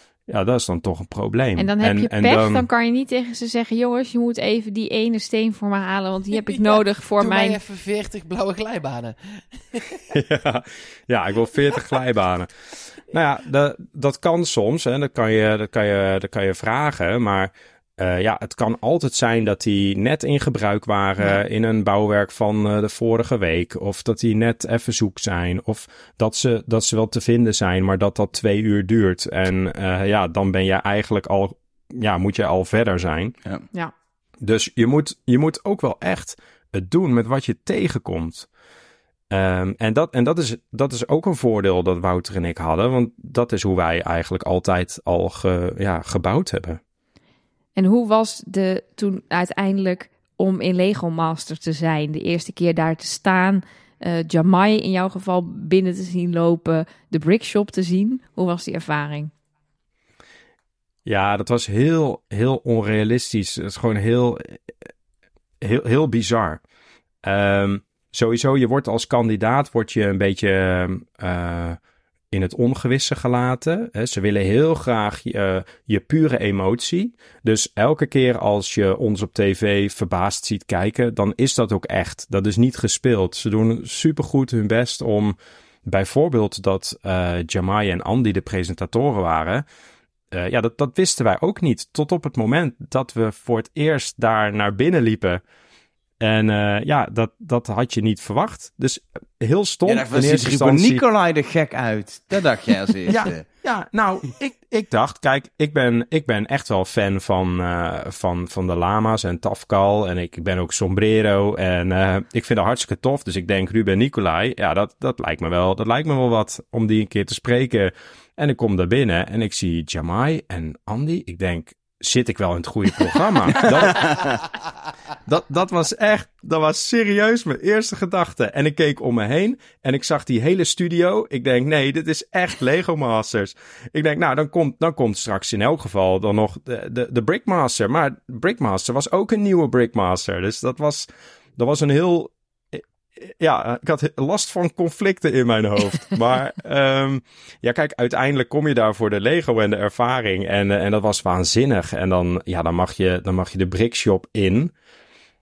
Ja, dat is dan toch een probleem. En dan heb je en pech, dan- dan... kan je niet tegen ze zeggen... jongens, je moet even die ene steen voor me halen... want die heb ik Ja, nodig voor Doe mijn... mij even 40 blauwe glijbanen. ja, ja, ik wil 40 glijbanen. Nou ja, dat, dat kan soms. Hè. Dat, kan je, dat, kan je, dat kan je vragen. Maar eh, ja, het kan altijd zijn dat die net in gebruik waren Ja. in een bouwwerk van eh, de vorige week. Of dat die net even zoek zijn. Of dat ze, dat ze wel te vinden zijn, maar dat dat twee uur duurt. En eh, ja, dan ben je eigenlijk al, ja, moet je al verder zijn. Ja. Ja. Dus je moet, je moet ook wel echt het doen met wat je tegenkomt. Ehm, en dat, en dat, is, dat is ook een voordeel dat Wouter en ik hadden. Want dat is hoe wij eigenlijk altijd al ge, ja, gebouwd hebben. En hoe was de toen uiteindelijk om in Lego Master te zijn? De eerste keer daar te staan, eh Jamai in jouw geval binnen te zien lopen, de brickshop te zien. Hoe was die ervaring? Ja, dat was heel, heel onrealistisch. Het is gewoon heel, heel, heel bizar. Ehm, sowieso, je wordt als kandidaat word je een beetje eh, in het ongewisse gelaten. Ze willen heel graag je, je pure emotie. Dus elke keer als je ons op tv verbaasd ziet kijken, dan is dat ook echt. Dat is niet gespeeld. Ze doen supergoed hun best om bijvoorbeeld dat eh Jamai en Andy de presentatoren waren. Eh, ja, dat, dat wisten wij ook niet. Tot op het moment dat we voor het eerst daar naar binnen liepen. En eh, ja, dat, dat had je niet verwacht. Dus eh, heel stom. Ja, in was eerste die instantie. Nicolai er gek uit. Dat dacht jij als eerste. Ja, nou, ik, ik dacht, kijk, ik ben, ik ben echt wel fan van, eh, van, van de lama's en Tafkal. En ik ben ook sombrero. En ik vind dat hartstikke tof. Dus ik denk, Ruben Nicolai, ja, dat, dat, lijkt me wel, dat lijkt me wel wat om die een keer te spreken. En ik kom daar binnen en ik zie Jamai en Andy. Ik denk, zit ik wel in het goede programma? dat, dat, dat was echt, dat was serieus mijn eerste gedachte. En ik keek om me heen en ik zag die hele studio. Ik denk, nee, dit is echt Lego Masters. Ik denk, nou, dan komt, dan komt straks in elk geval dan nog de, de, de Brickmaster. Maar Brickmaster was ook een nieuwe Brickmaster. Dus dat was, dat was een heel... Ja, ik had last van conflicten in mijn hoofd. maar ehm, ja, kijk, uiteindelijk kom je daar voor de Lego en de ervaring. En, eh, en dat was waanzinnig. En dan, ja, dan, mag, je, dan mag je de brickshop in.